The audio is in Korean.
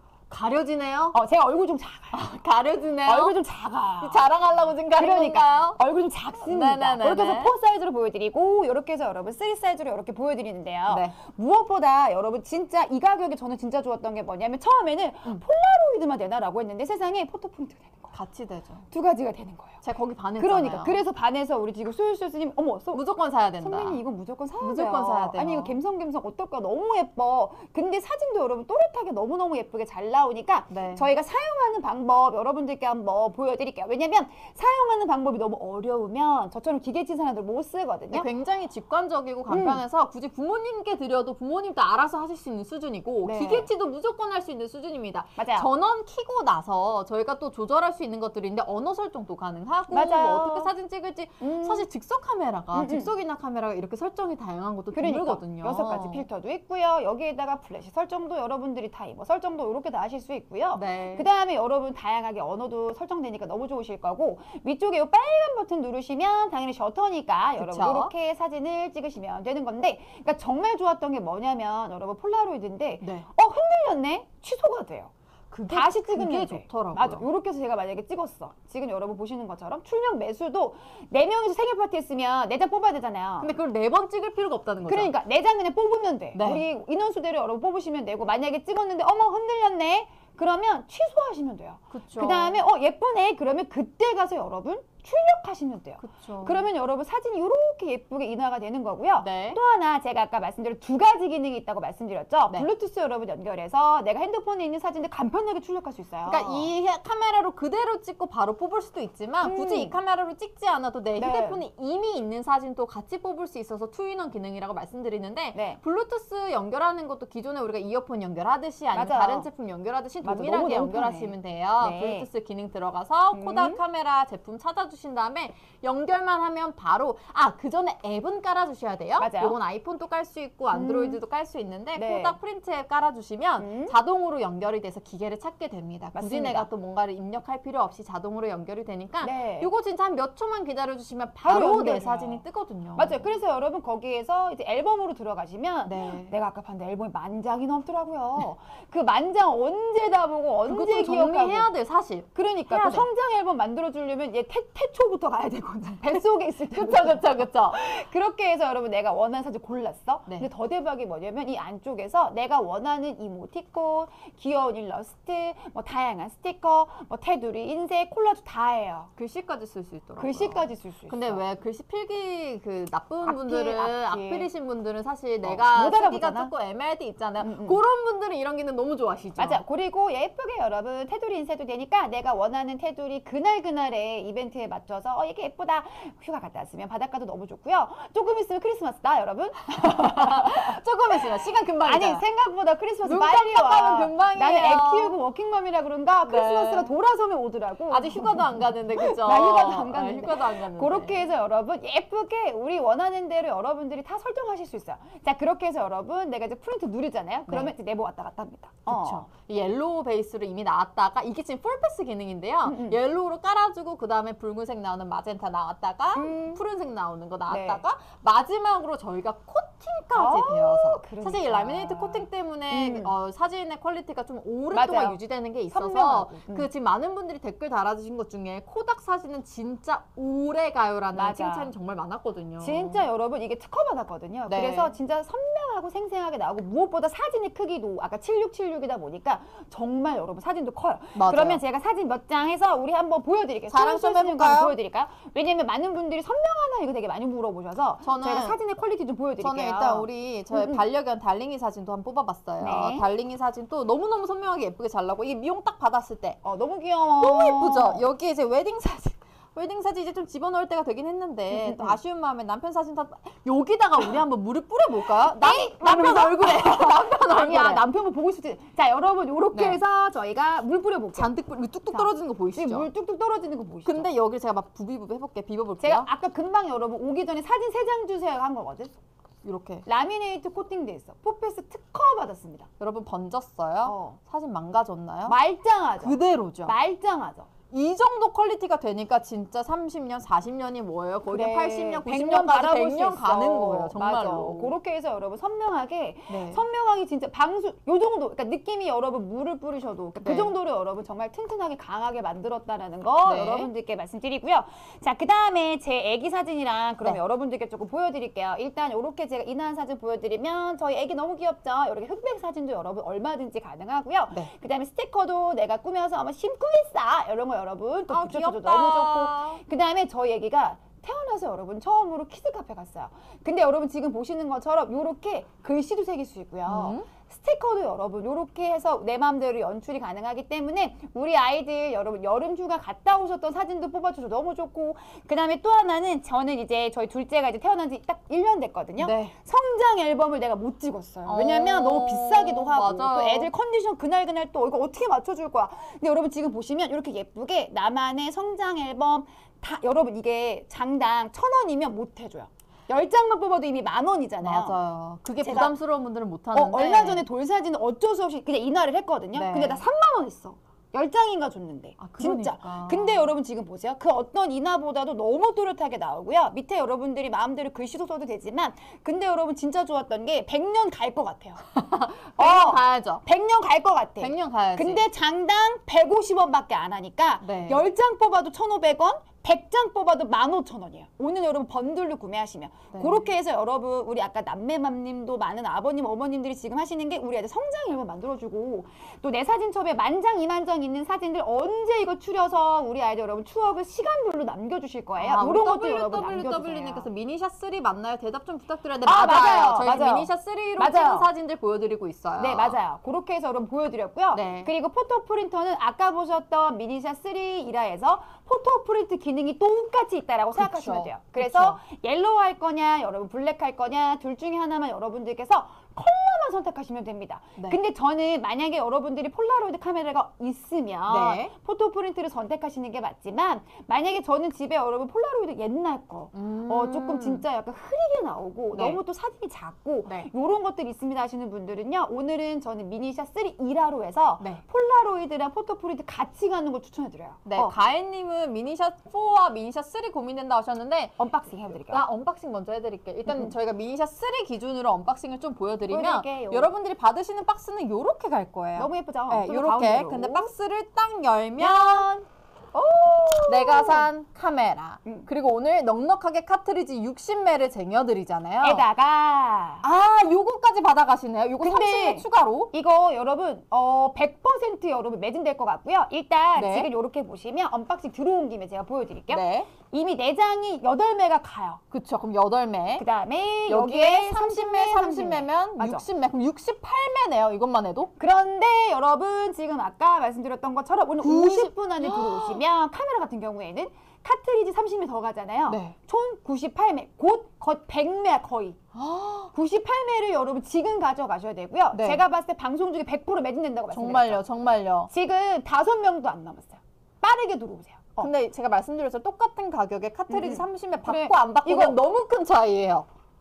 가려지네요. 어, 제가 얼굴 좀 작아요. 가려지네요. 얼굴 좀 작아. 자랑하려고 지금 가린 그러니까 건가요? 얼굴 좀 작습니다. 네네네네. 이렇게 해서 4 사이즈로 보여드리고 이렇게 해서 여러분 3 사이즈로 이렇게 보여드리는데요. 네. 무엇보다 여러분 진짜 이 가격에 저는 진짜 좋았던 게 뭐냐면 처음에는 음. 폴라로이드만 되나라고 했는데 세상에 포토프린트가 되는 거예요. 같이 되죠. 두 가지가 되는 거예요. 제가 거기 반했잖아요. 그러니까 그래서 반해서 우리 지금 소율수 스님 어머 소, 무조건 사야 된다. 선배님 이거 무조건 사야 무조건 돼요. 사야 돼요. 아니 이거 갬성갬성 어떨까 너무 예뻐. 근데 사진도 여러분 또렷하게 너무너무 예쁘게 잘 나 오니까 네. 저희가 사용하는 방법 여러분들께 한번 보여드릴게요. 왜냐면 사용하는 방법이 너무 어려우면 저처럼 기계치 사람들 못 쓰거든요. 굉장히 직관적이고 간편해서 굳이 부모님께 드려도 부모님도 알아서 하실 수 있는 수준이고 네. 기계치도 무조건 할 수 있는 수준입니다. 맞아요. 전원 키고 나서 저희가 또 조절할 수 있는 것들인데 언어 설정도 가능하고 맞아요. 뭐 어떻게 사진 찍을지 음. 사실 즉석 카메라가 음, 음. 즉석이나 카메라가 이렇게 설정이 다양한 것도 그러니까 드물거든요. 여섯 가지 필터도 있고요. 여기에다가 플래시 설정도 여러분들이 타이머 설정도 이렇게 다 하실 수 있고요. 네. 그 다음에 여러분 다양하게 언어도 설정되니까 너무 좋으실 거고 위쪽에 이 빨간 버튼 누르시면 당연히 셔터니까 여러분. 이렇게 사진을 찍으시면 되는 건데 그러니까 정말 좋았던 게 뭐냐면 여러분 폴라로이드인데 네. 어 흔들렸네 취소가 돼요. 그게 다시 찍으면 그게 돼. 좋더라고요. 맞아. 이렇게 해서 제가 만약에 찍었어. 지금 여러분 보시는 것처럼 출력 매수도 네 명이서 생일 파티 했으면 네 장 뽑아야 되잖아요. 근데 그걸 네 번 찍을 필요가 없다는 거죠. 그러니까 네 장 그냥 뽑으면 돼. 네. 우리 인원수대로 여러분 뽑으시면 되고 만약에 찍었는데 어머 흔들렸네. 그러면 취소하시면 돼요. 그쵸. 그 다음에 어 예쁘네. 그러면 그때 가서 여러분 출력하시면 돼요. 그렇죠. 그러면 여러분 사진이 이렇게 예쁘게 인화가 되는 거고요. 네. 또 하나 제가 아까 말씀드린 두 가지 기능이 있다고 말씀드렸죠. 네. 블루투스 여러분 연결해서 내가 핸드폰에 있는 사진들 간편하게 출력할 수 있어요. 그러니까 이 카메라로 그대로 찍고 바로 뽑을 수도 있지만 음. 굳이 이 카메라로 찍지 않아도 내 네. 휴대폰에 이미 있는 사진도 같이 뽑을 수 있어서 투인원 기능이라고 말씀드리는데 네. 블루투스 연결하는 것도 기존에 우리가 이어폰 연결하듯이 아니면 맞아요. 다른 제품 연결하듯이 동일하게 연결하시면 돼요. 네. 블루투스 기능 들어가서 음. 코닥 카메라 제품 찾아 주신 다음에 연결만 하면 바로 아 그 전에 앱은 깔아주셔야 돼요. 맞아요. 이건 아이폰도 깔 수 있고 안드로이드도 깔수 있는데 네. 코닥 프린트 앱 깔아주시면 음. 자동으로 연결이 돼서 기계를 찾게 됩니다. 굳이 맞습니다. 내가 또 뭔가를 입력할 필요 없이 자동으로 연결이 되니까 네. 이거 진짜 한 몇 초만 기다려주시면 바로 바로 내. 사진이 뜨거든요. 맞아요. 그래서 여러분 거기에서 이제 앨범으로 들어가시면 네. 내가 아까 봤는데 앨범이 만 장이 넘더라고요. 그 만장 언제 다 보고 언제 기억하고. 정리해야 돼 사실. 그러니까 해야 또 돼. 성장 앨범 만들어 주려면 얘 태, 태초부터 가야 되거든. 뱃속에 있을 때. 그쵸 그쵸 그쵸. 그렇게 해서 여러분 내가 원하는 사진 골랐어. 네. 근데 더 대박이 뭐냐면 이 안쪽에서 내가 원하는 이모티콘, 귀여운 일러스트, 뭐 다양한 스티커, 뭐 테두리, 인쇄, 콜라주 다 해요. 글씨까지 쓸 수 있더라고요. 글씨까지 쓸 수 있어. 근데 왜 글씨 필기 그 나쁜 악필, 분들은 악필. 악필이신 분들은 사실 어, 내가 못 쓰기가 알아보잖아. 조금 애매할 때 있잖아요. 음, 음. 그런 분들은 이런 기능 너무 좋아하시죠. 맞아. 그리고 예쁘게 여러분 테두리 인쇄도 되니까 내가 원하는 테두리 그날 그날의 이벤트에 맞춰서 어 이게 예쁘다. 휴가 갔다 왔으면 바닷가도 너무 좋고요. 조금 있으면 크리스마스다, 여러분. 조금 있으면 시간 금방 아니 생각보다 크리스마스 눈 빨리 와. 금방이에요. 나는 애 키우고 워킹맘이라 그런가 네. 크리스마스가 돌아서면 오더라고. 아직 휴가도 안 가는데 그죠? 나 휴가도 안 아, 가는데. 휴가도 안 가는데. 그렇게 해서 여러분 예쁘게 우리 원하는 대로 여러분들이 다 설정하실 수 있어요. 자 그렇게 해서 여러분 내가 이제 프린트 누르잖아요. 그러면 이제 네모 왔다 갔다 합니다. 그렇죠. 어. 옐로우 베이스로 이미 나왔다가 이게 지금 풀패스 기능인데요. 음, 음. 옐로우로 깔아주고 그 다음에 붉은 색 나오는 마젠타 나왔다가 음. 푸른색 나오는 거 나왔다가 마지막으로 저희가 코팅까지 아, 되어서 그러니까. 사실 이 라미네이트 코팅 때문에 음. 어, 사진의 퀄리티가 좀 오랫동안 맞아요. 유지되는 게 있어서. 음. 그 지금 많은 분들이 댓글 달아주신 것 중에 코닥 사진은 진짜 오래 가요라는 맞아. 칭찬이 정말 많았거든요. 진짜 여러분 이게 특허 받았거든요. 네. 그래서 진짜 선명하고 생생하게 나오고 무엇보다 사진의 크기도 아까 7676이다 보니까 정말 여러분 사진도 커요. 맞아요. 그러면 제가 사진 몇 장 해서 우리 한번 보여드릴게요. 좀 사진 해볼까요? 보여드릴까요? 왜냐면 많은 분들이 선명하나 이거 되게 많이 물어보셔서 저는- 저희가 사진의 퀄리티 좀 보여드릴게요. 저는 일단 우리 저의 음, 음. 반려견 달링이 사진도 한번 뽑아봤어요. 네. 달링이 사진도 너무너무 선명하게 예쁘게 잘 나고 이게 미용 딱 받았을 때 어, 너무 귀여워. 너무 예쁘죠? 여기 이제 웨딩 사진. 웨딩 사진 이제 좀 집어넣을 때가 되긴 했는데 음, 음, 또 음. 아쉬운 마음에 남편 사진 다 여기다가 우리 한번 물을 뿌려볼까요? 남, 남편 얼굴에 남편 아니야 남편분 보고 싶지. 자 여러분 요렇게 네. 해서 저희가 물 뿌려볼게요. 잔뜩 뿌리 뚝뚝 자, 떨어지는 거 보이시죠? 물 뚝뚝 떨어지는 거 보이시죠? 근데 여기를 제가 막 부비부비 해볼게 비벼볼게요. 제가 아까 금방 여러분 오기 전에 사진 세 장 주세요 한 거거든. 이렇게 라미네이트 코팅돼 있어. 포페스 특허 받았습니다. 여러분 번졌어요. 어. 사진 망가졌나요? 말짱하죠. 그대로죠. 말짱하죠. 이 정도 퀄리티가 되니까 진짜 30년, 40년이 뭐예요? 거의 그래, 80년, 100년 90년까지 바라볼 수 100년 있어. 가는 거예요. 정말로. 맞아. 그렇게 해서 여러분 선명하게 네. 선명하게 진짜 방수 요 정도 그러니까 느낌이 여러분 물을 뿌리셔도 그러니까 네. 그 정도로 여러분 정말 튼튼하게 강하게 만들었다라는 거 네. 여러분들께 말씀드리고요. 자 그다음에 제 애기 사진이랑 그러면 네. 여러분들께 조금 보여 드릴게요. 일단 이렇게 제가 인화한 사진 보여 드리면 저희 애기 너무 귀엽죠. 이렇게 흑백 사진도 여러분 얼마든지 가능하고요. 네. 그다음에 스티커도 내가 꾸며서 한번 심고 있어 이런 거 여러분 또 아, 귀엽다. 너무 좋고 그 다음에 저희 애기가 태어나서 여러분 처음으로 키즈 카페 갔어요. 근데 여러분 지금 보시는 것처럼 이렇게 글씨도 새길 수 있고요. 음. 스티커도 여러분 이렇게 해서 내 마음대로 연출이 가능하기 때문에 우리 아이들 여러분 여름 휴가 갔다 오셨던 사진도 뽑아줘서 너무 좋고 그 다음에 또 하나는 저는 이제 저희 둘째가 이제 태어난 지 딱 1년 됐거든요. 네. 성장 앨범을 내가 못 찍었어요. 왜냐면 어, 너무 비싸기도 하고 맞아요. 또 애들 컨디션 그날 그날 또 이거 어떻게 맞춰줄 거야. 근데 여러분 지금 보시면 이렇게 예쁘게 나만의 성장 앨범 다 여러분 이게 장당 천 원이면 못 해줘요. 열 장만 뽑아도 이미 만 원이잖아요. 맞아요. 그게 제가- 부담스러운 분들은 못 어, 하는데. 얼마 전에 돌 사진은 어쩔 수 없이 그냥 인화를 했거든요. 네. 근데 나 3만 원 했어. 열 장인가 줬는데 아, 진짜. 그러니까. 근데 여러분 지금 보세요. 그 어떤 인화보다도 너무 또렷하게 나오고요. 밑에 여러분들이 마음대로 글씨도 써도 되지만 근데 여러분 진짜 좋았던 게 100년 갈 것 같아요. 어, 어, 가야죠. 100년 갈 것 같아. 100년 가야지. 근데 장당 150원밖에 안 하니까 네. 열장 뽑아도 1,500원, 100장 뽑아도 15,000원이에요. 오늘 여러분 번들로 구매하시면. 네. 그렇게 해서 여러분 우리 아까 남매맘님도 많은 아버님 어머님들이 지금 하시는 게 우리 아들 성장 앨범 만들어주고 또 내 사진첩에 만장 이만장 있는 사진들 언제 이거 추려서 우리 아이들 여러분 추억을 시간별로 남겨주실 거예요. 아, 이런 것도 여러분 WWW님께서. 미니샷 3 맞나요? 대답 좀 부탁드려야 돼. 아, 맞아요. 맞아요. 저희 맞아요. 미니샷 3로 맞아요. 찍은 사진들 보여드리고 있어요. 네 맞아요. 그렇게 해서 여러분 보여드렸고요. 네. 그리고 포토 프린터는 아까 보셨던 미니샷 3 이라에서 포토 프린트 기 능이 똑같이 있다라고 생각하시면 돼요. 그래서 옐로우 할 거냐, 여러분 블랙 할 거냐, 둘 중에 하나만 여러분들께서 컬러만 선택하시면 됩니다. 네. 근데 저는 만약에 여러분들이 폴라로이드 카메라가 있으면 네. 포토 프린트를 선택하시는 게 맞지만 만약에 저는 집에 여러분 폴라로이드 옛날 거 음. 어, 조금 진짜 약간 흐리게 나오고 네. 너무 또 사진이 작고 네. 요런 것들이 있습니다 하시는 분들은요. 오늘은 저는 미니샷 3 2라로 해서 네. 폴라로이드랑 포토 프린트 같이 가는 걸 추천해 드려요. 네, 어, 가혜님은 미니샷 4와 미니샷 3 고민된다 하셨는데 언박싱 해 드릴게요. 나 언박싱 먼저 해드릴게요. 일단 음. 저희가 미니샷 3 기준으로 언박싱을 좀 보여드리면 보여드릴게요. 여러분들이 받으시는 박스는 이렇게 갈 거예요. 너무 예쁘죠? 네, 좀 요렇게. 가운데로. 근데 박스를 딱 열면! 내가 산 카메라. 음. 그리고 오늘 넉넉하게 카트리지 60매를 쟁여드리잖아요. 에다가 아, 요거까지 받아가시네요. 요거 근데 30매 추가로. 이거 여러분 어 100% 여러분 매진될 것 같고요. 일단 네. 지금 이렇게 보시면 언박싱 들어온 김에 제가 보여드릴게요. 네. 이미 내장이 8매가 가요. 그쵸. 그럼 8매. 그 다음에 여기에 여기에 30매, 30매, 30매면 맞아. 60매. 그럼 68매네요. 이것만 해도. 그런데 여러분 지금 아까 말씀드렸던 것처럼 오늘 90 50분 안에 들어오시면 카메라 같은 경우에는 카트리지 30매 더 가잖아요. 네. 총 98매, 곧거 100매 거의. 아, 98매를 여러분 지금 가져가셔야 되고요. 네. 제가 봤을 때 방송 중에 100% 매진된다고 말씀드렸죠. 정말요. 정말요. 지금 다섯 명도 안 남았어요. 빠르게 들어오세요. 어. 근데 제가 말씀드렸죠. 똑같은 가격에 카트리지 음. 30매 받고 그래. 안 받고는 이거- 너무 큰 차이예요.